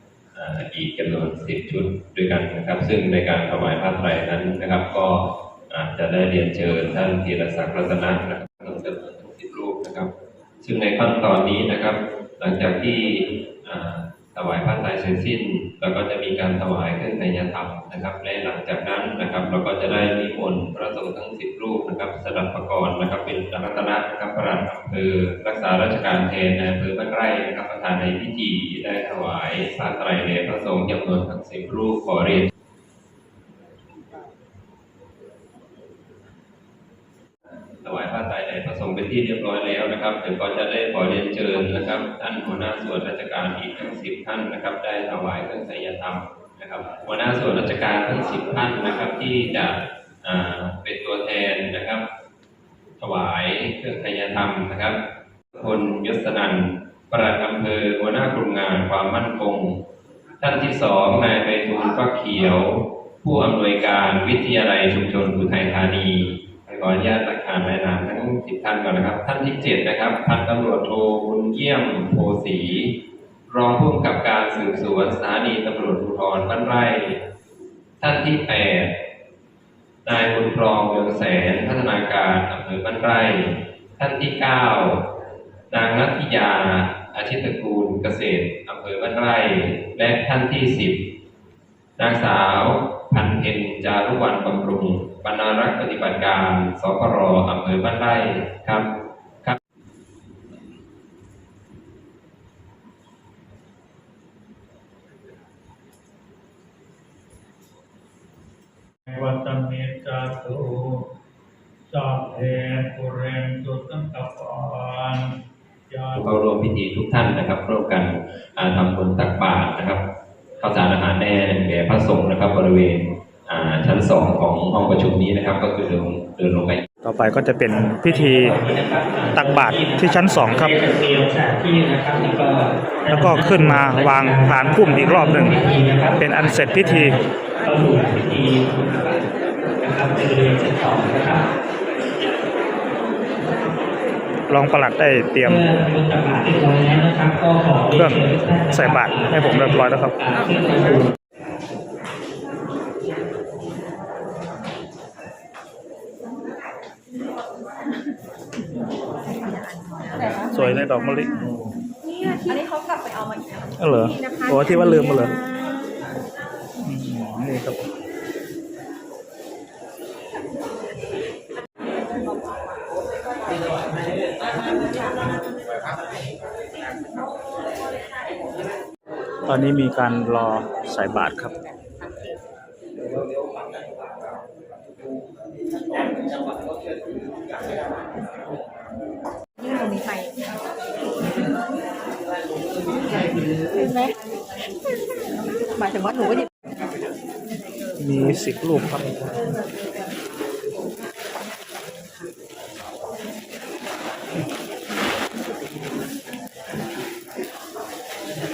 อีกจำนวนสิบชุดด้วยกันนะครับ ซึ่งในการถวายผ้าไตรนั้นนะครับ ก็อาจจะได้เรียนเชิญท่านธีรศักดิ์รัตนะนะครับทั้งจำนวนทั้งสิบรูปนะครับ ซึ่งในขั้นตอนนี้นะครับ หลังจากที่ ถวายผ้าไตรเสร็จสิ้นแล้วก็จะมีการถวายเครื่องไตรยธรรมนะครับและหลังจากนั้นนะครับเราก็จะได้มีมนต์พระสงฆ์ทั้งสิบรูปนะครับสดับประกรณ์นะครับ เป็นรัตนะนะครับประหลัดอำเภอรักษาราชการแทนในอำเภอบ้านไร่นะครับประธานในพิธีได้ถวายผ้าไตรแด่พระสงฆ์จำนวนทั้งสิบรูปขอเรียน ถวายผ้าไตรแด่พระสงฆ์เป็นที่เรียบร้อยแล้วนะครับเดี๋ยวก็จะได้ขอเรียนเชิญนะครับ ท่านหัวหน้าส่วนราชการอีกทั้งสิบท่านนะครับ ได้ถวายเครื่องไสยธรรมนะครับ หัวหน้าส่วนราชการทั้งสิบท่านนะครับ ที่จะอ่าเป็นตัวแทนนะครับ ถวายเครื่องไสยธรรมนะครับคนยศนันท์ปลัดอำเภอหัวหน้ากลุ่มงานความมั่นคง ท่านที่สองนายไปทูลฟักเขียว ผู้อำนวยการวิทยาลัยชุมชนอุทัยธานี ออนุญาตประกาศรายนามทั้งสิบท่านก่อนนะครับ ท่านที่เจ็ดนะครับพันตำรวจโทบุญเยี่ยมโพสีรองผู้กำกับการสืบสวนสถานีตำรวจภูธรบ้านไร่ ท่านที่แปดนายบุญครองเมืองแสนพัฒนาการอำเภอบ้านไร่ ท่านที่เก้านางนัทธิยา อาชิตกูลเกษตรอำเภอบ้านไร่ และท่านที่สิบนางสาว พันเพ็ญจารุวรรณบำรุง บรรณารักษ์ปฏิบัติการสพรอำเภอบ้านไร่ครับวัตเมตาตุสัพเพปุเรนตุสังกปานยาเข้าร่วมพิธีทุกท่านนะครับร่วมกันอ่าทำบุญตักบาตรนะครับข้าวสารอาหารแน่แก่พระสงฆ์นะครับบริเวณอ่า ชั้นสองของห้องประชุมนี้นะครับ ก็คือเดินเดินลงไปต่อไปก็จะเป็นพิธีตักบาตรที่ชั้นสองครับเตรียมสถานที่นะครับแล้วก็แล้วก็ขึ้นมาวางฐานพุ่มอีกรอบหนึ่ง เป็นอันเสร็จพิธีเข้าสู่พิธีนะครับในบริเวณชั้นสองนะครับรองปลัดได้เตรียมเมื่อบุญตักบาตรเรียบร้อยแล้วนะครับก็ขอเครื่องใส่บาตรให้ผมเรียบร้อยแล้วครับ อ่าเครื่องใส่บาตรสวยในดอกมะลิเนี่ยอันนี้เขากลับไปเอามาอีกแล้วอ๋อเหรอนี่นะคะโอ้ที่ว่าลืมมาเหรออืมนี่ครับตอนนี้มีการรอใส่บาตรครับ นี่มันมีไฟเห็นไหมห มายถึงว่าหนูก็ดิมีสิบรูปครับ